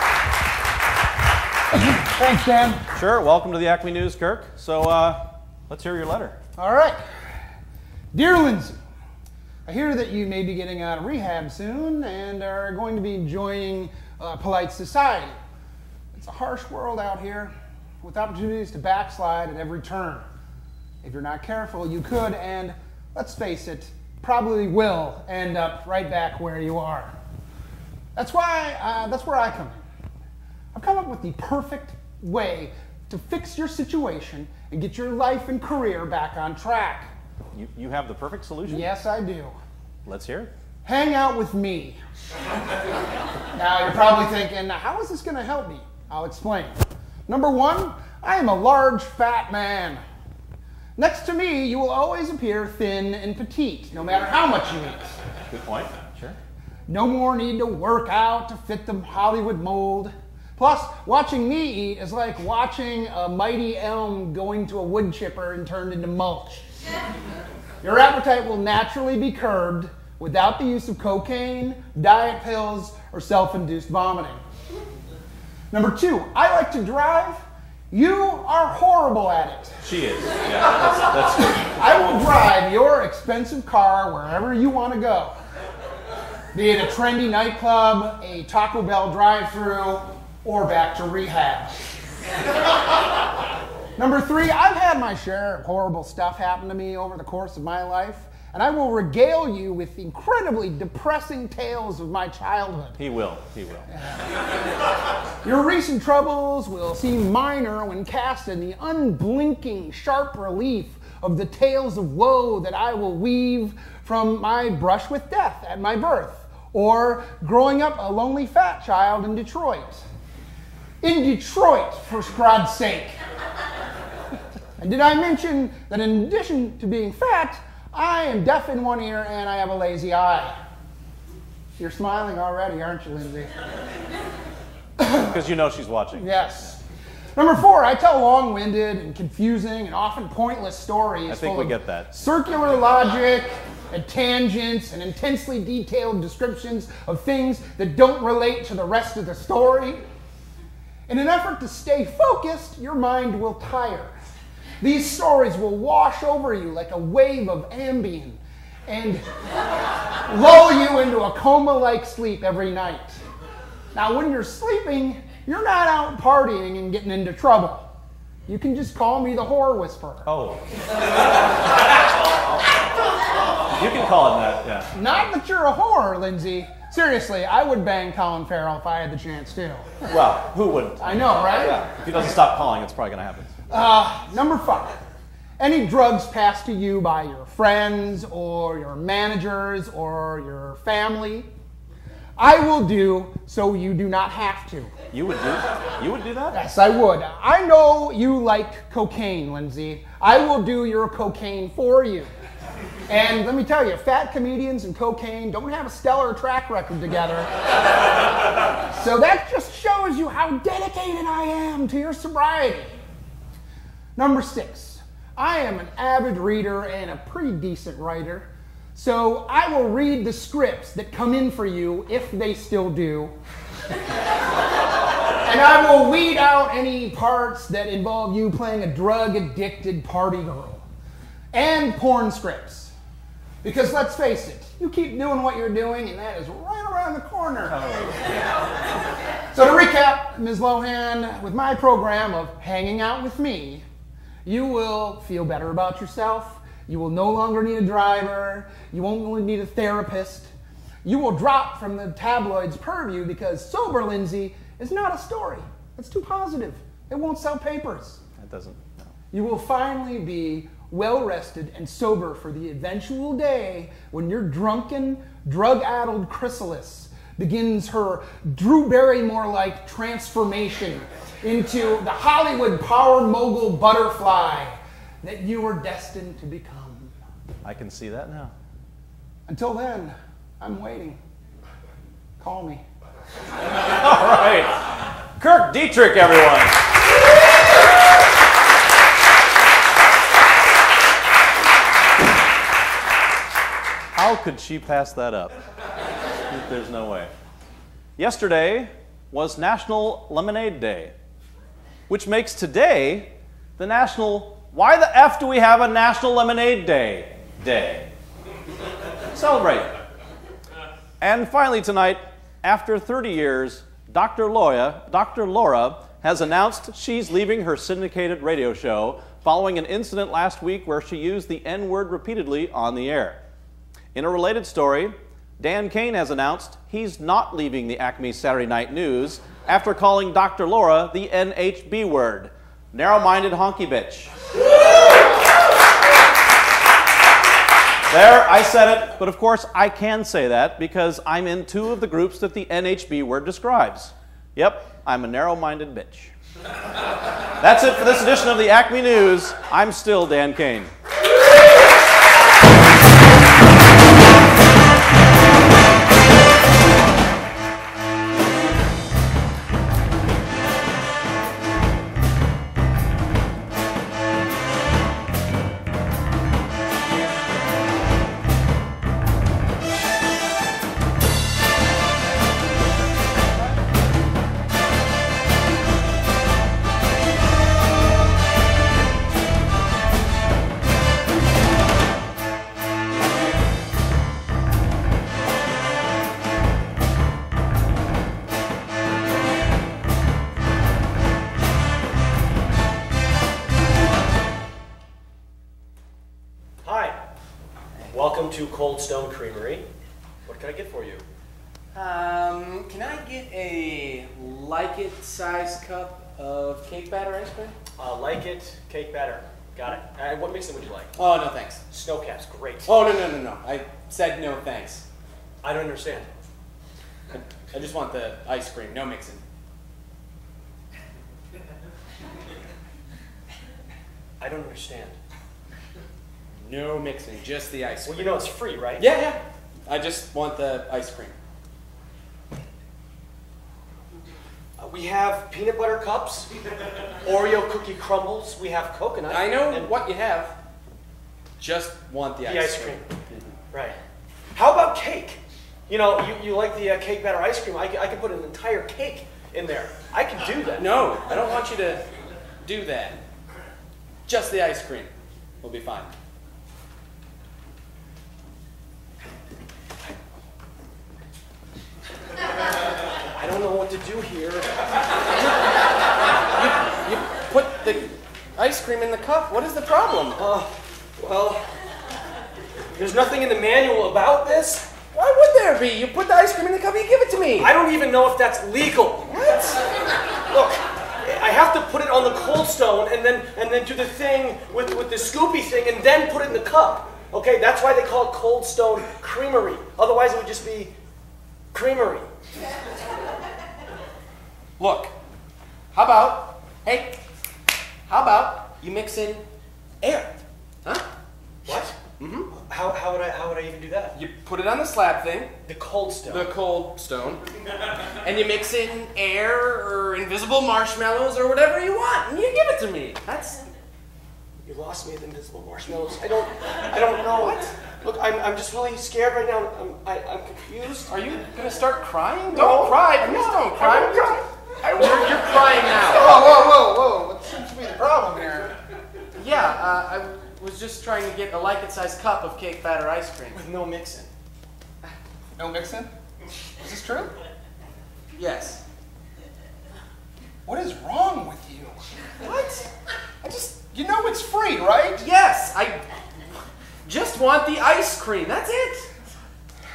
Thanks, Dan. Sure, welcome to the Acme News, Kirk. So, uh, let's hear your letter. All right. Dear Lindsay, I hear that you may be getting out of rehab soon and are going to be enjoying uh, polite society. It's a harsh world out here with opportunities to backslide at every turn. If you're not careful, you could, and let's face it, probably will end up right back where you are. That's why, uh, that's where I come in. I've come up with the perfect way to fix your situation and get your life and career back on track. You, you have the perfect solution? Yes, I do. Let's hear it. Hang out with me. now, you're probably thinking, how is this going to help me? I'll explain. Number one, I am a large, fat man. Next to me, you will always appear thin and petite, no matter how much you eat. Good point. Sure. No more need to work out to fit the Hollywood mold. Plus, watching me eat is like watching a mighty elm going to a wood chipper and turned into mulch. Your appetite will naturally be curbed without the use of cocaine, diet pills, or self induced vomiting. Number two, I like to drive. You are horrible at it. She is. Yeah, that's, that's good. I will drive your expensive car wherever you want to go. Be it a trendy nightclub, a Taco Bell drive through, or back to rehab. Number three, I've had my share of horrible stuff happen to me over the course of my life, and I will regale you with incredibly depressing tales of my childhood. He will. He will. Your recent troubles will seem minor when cast in the unblinking, sharp relief of the tales of woe that I will weave from my brush with death at my birth, or growing up a lonely fat child in Detroit. In Detroit, for God's sake. And did I mention that in addition to being fat, I am deaf in one ear and I have a lazy eye? You're smiling already, aren't you, Lindsay? Because you know she's watching. Yes. Number four, I tell long winded and confusing and often pointless stories. I think full we get that. Circular logic and tangents and intensely detailed descriptions of things that don't relate to the rest of the story. In an effort to stay focused, your mind will tire. These stories will wash over you like a wave of Ambien and lull you into a coma like sleep every night. Now, when you're sleeping, you're not out partying and getting into trouble. You can just call me the horror whisperer. Oh. You can call it that, yeah. Not that you're a whore, Lindsay. Seriously, I would bang Colin Farrell if I had the chance too. Well, who wouldn't? I know, right? Yeah. If he doesn't stop calling, it's probably going to happen. Uh, number five. Any drugs passed to you by your friends or your managers or your family, I will do so you do not have to. You would do you would do that? Yes, I would. I know you like cocaine, Lindsay. I will do your cocaine for you. And let me tell you, fat comedians and cocaine don't have a stellar track record together. so that just shows you how dedicated I am to your sobriety. Number six, I am an avid reader and a pretty decent writer. So I will read the scripts that come in for you, if they still do. and I will weed out any parts that involve you playing a drug addicted party girl. And porn scripts. Because let's face it, you keep doing what you're doing, and that is right around the corner. So to recap, Ms. Lohan, with my program of hanging out with me, you will feel better about yourself. You will no longer need a driver. You won't only need a therapist. You will drop from the tabloids' purview because sober Lindsay is not a story. It's too positive. It won't sell papers. That doesn't. No. You will finally be well rested and sober for the eventual day when your drunken, drug addled chrysalis begins her Drew Barrymore like transformation into the Hollywood power mogul butterfly that you were destined to become. I can see that now. Until then, I'm waiting. Call me. All right. Kirk Diedrich, everyone. How could she pass that up? There's no way. Yesterday was National Lemonade Day, which makes today the National Why the F do we have a National Lemonade Day day? Celebrate. And finally tonight, after 30 years, Dr. Laura, Dr. Laura has announced she's leaving her syndicated radio show following an incident last week where she used the N-word repeatedly on the air. In a related story, Dan Kane has announced he's not leaving the Acme Saturday Night News after calling Dr. Laura the NHB word narrow minded honky bitch. There, I said it, but of course I can say that because I'm in two of the groups that the NHB word describes. Yep, I'm a narrow minded bitch. That's it for this edition of the Acme News. I'm still Dan Kane. Uh, what mixing would you like? Oh, no thanks. Sno-Caps, great. Oh, no, no, no, no. I said no thanks. I don't understand. I, I just want the ice cream, no mixing. I don't understand. No mixing, just the ice cream. Well, you know it's free, right? Yeah, yeah. I just want the ice cream. We have peanut butter cups, Oreo cookie crumbles. We have coconut. I know and what you have. Just want the, the ice, ice cream. Right. How about cake? You know, you, you like the uh, cake batter ice cream. I, I can put an entire cake in there. I can do that. No, I don't want you to do that. Just the ice cream. We'll be fine. I don't know what to do here. You put the ice cream in the cup. What is the problem? Uh, well, there's nothing in the manual about this. Why would there be? You put the ice cream in the cup, you give it to me. I don't even know if that's legal. What? Look, I have to put it on the cold stone and then and then do the thing with, with the scoopy thing and then put it in the cup. Okay, that's why they call it Cold Stone Creamery. Otherwise, it would just be creamery. Look, how about, hey, how about you mix in air? Huh? What? Mm-hmm. How, how would I how would I even do that? You put it on the slab thing, The cold stone. the cold stone, and you mix in air or invisible marshmallows or whatever you want, and you give it to me. That's You lost me at the invisible marshmallows. I don't, I don't know. What? Look, I'm, I'm just really scared right now. I'm, I, I'm confused. Are you gonna start crying? No, Don't cry. Please not. don't I cry. Won't cry. I You're, won't. you're crying now. Whoa, whoa, whoa, whoa. What seems to be the problem here? Yeah, uh, I was just trying to get a like it sized cup of cake batter ice cream. With no mixing. No mixing? Is this true? Yes. What is wrong with you? What? I just, you know it's free, right? Yes, I just want the ice cream. That's it.